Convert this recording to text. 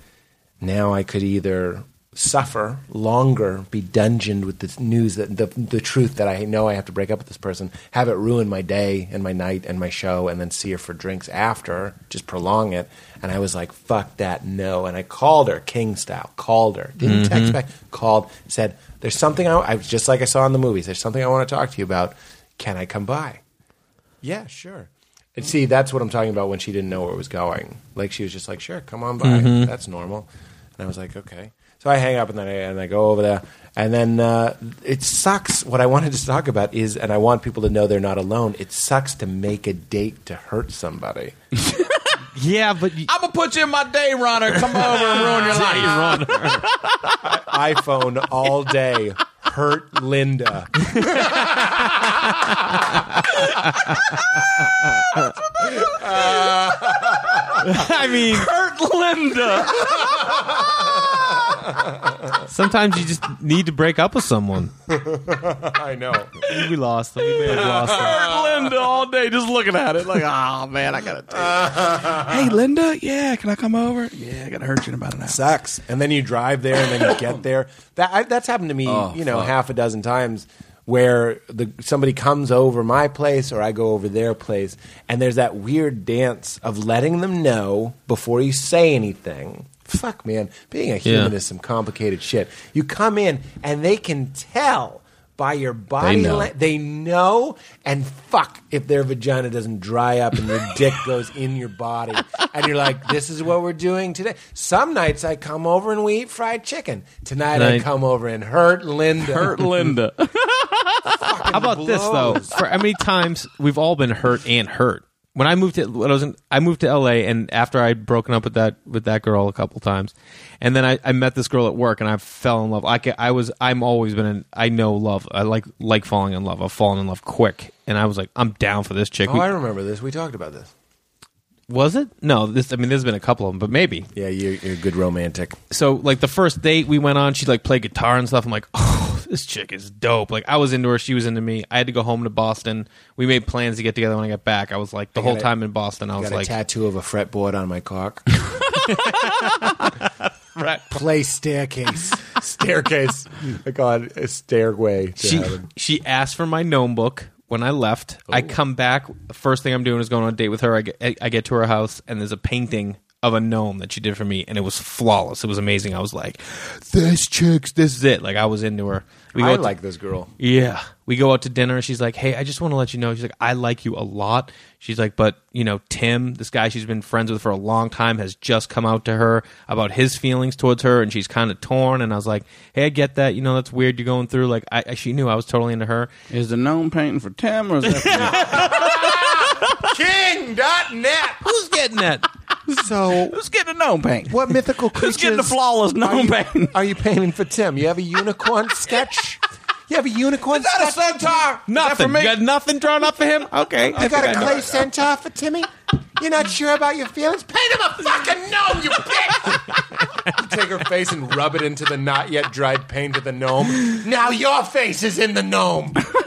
now I could either suffer longer, be dungeoned with this news that the, the truth that I know I have to break up with this person, have it ruin my day and my night and my show, and then see her for drinks after, just prolong it. And I was like, fuck that, no. And I called her, King style, called her, didn't text Mhm. back, called, said, there's something I, I was just like I saw in the movies, there's something I want to talk to you about. Can I come by? Yeah, sure. And see, that's what I'm talking about when she didn't know where it was going. Like she was just like, "Sure, come on by. Mhm. That's normal." And I was like, "Okay." So I hang up and then I, and I go over there, and then uh, it sucks. What I wanted to talk about is, and I want people to know they're not alone. It sucks to make a date to hurt somebody. Yeah, but I'm gonna put you in my day, Runner. Come over and ruin your life. iPhone all day. Hurt Linda. I mean, Hurt Linda. sometimes you just need to break up with someone. I know. We lost them. We may have lost them. Hurt Linda all day, just looking at it like, oh man, I gotta. Take it. Uh-huh. hey, Linda. Yeah, can I come over? Yeah, I gotta hurt you in about an hour. sucks. And then you drive there, and then you get there. That I, that's happened to me, Oh, you know, fuck. half a dozen times where the somebody comes over my place or I go over their place, and there's that weird dance of letting them know before you say anything. Fuck, man, being a human Yeah. is some complicated shit. You come in, and they can tell. By your body, know. la- they know, and fuck if their vagina doesn't dry up and your dick goes in your body, and you're like, "This is what we're doing today." Some nights I come over and we eat fried chicken. Tonight I Night. come over and hurt Linda. Hurt Linda. How about this though? For how many times we've all been hurt and hurt? When I moved to when I was in, I moved to LA and after I'd broken up with that with that girl a couple times, and then I, I met this girl at work and I fell in love. I, ca- I was I'm always been in, I know love. I like like falling in love. I've fallen in love quick, and I was like I'm down for this chick. Oh, We- I remember this. We talked about this. was it? No, this I mean there's been a couple of them, but maybe Yeah, you're, you're a good romantic. so like the first date we went on, she like played guitar and stuff. I'm like, oh, this chick is dope. Like I was into her, she was into me. I had to go home to Boston. We made plans to get together when I got back. I was like the I whole got a- time in Boston, I I was got like, a tattoo of a fretboard on my cock. right. Play staircase. staircase. I call it a stairway. To she heaven. she asked for my gnome book when I left. I come back. The first thing I'm doing is going on a date with her. I get, I- I get to her house and there's a painting of a gnome that she did for me, and it was flawless. It was amazing. I was like, "This chick's, this is it." Like I was into her. I out to- like this girl. Yeah, we go out to dinner. and She's like, "Hey, I just want to let you know." She's like, "I like you a lot." She's like, "But you know, Tim, this guy she's been friends with for a long time, has just come out to her about his feelings towards her, and she's kind of torn." And I was like, "Hey, I get that. You know, that's weird. You're going through." Like, I, I- she knew I was totally into her. Is the gnome painting for Tim or is that King.net. Who's getting that? So who's getting a gnome paint? What mythical creatures? Who's getting the flawless gnome are you, paint? Are you painting for Tim? You have a unicorn sketch. You have a unicorn. Is that a centaur? Nothing. You got nothing drawn up for him. Okay, You got a clay clay. centaur for Timmy? You're not sure about your feelings? Paint him a fucking gnome, you bitch! you take her face and rub it into the not yet dried paint of the gnome. Now your face is in the gnome.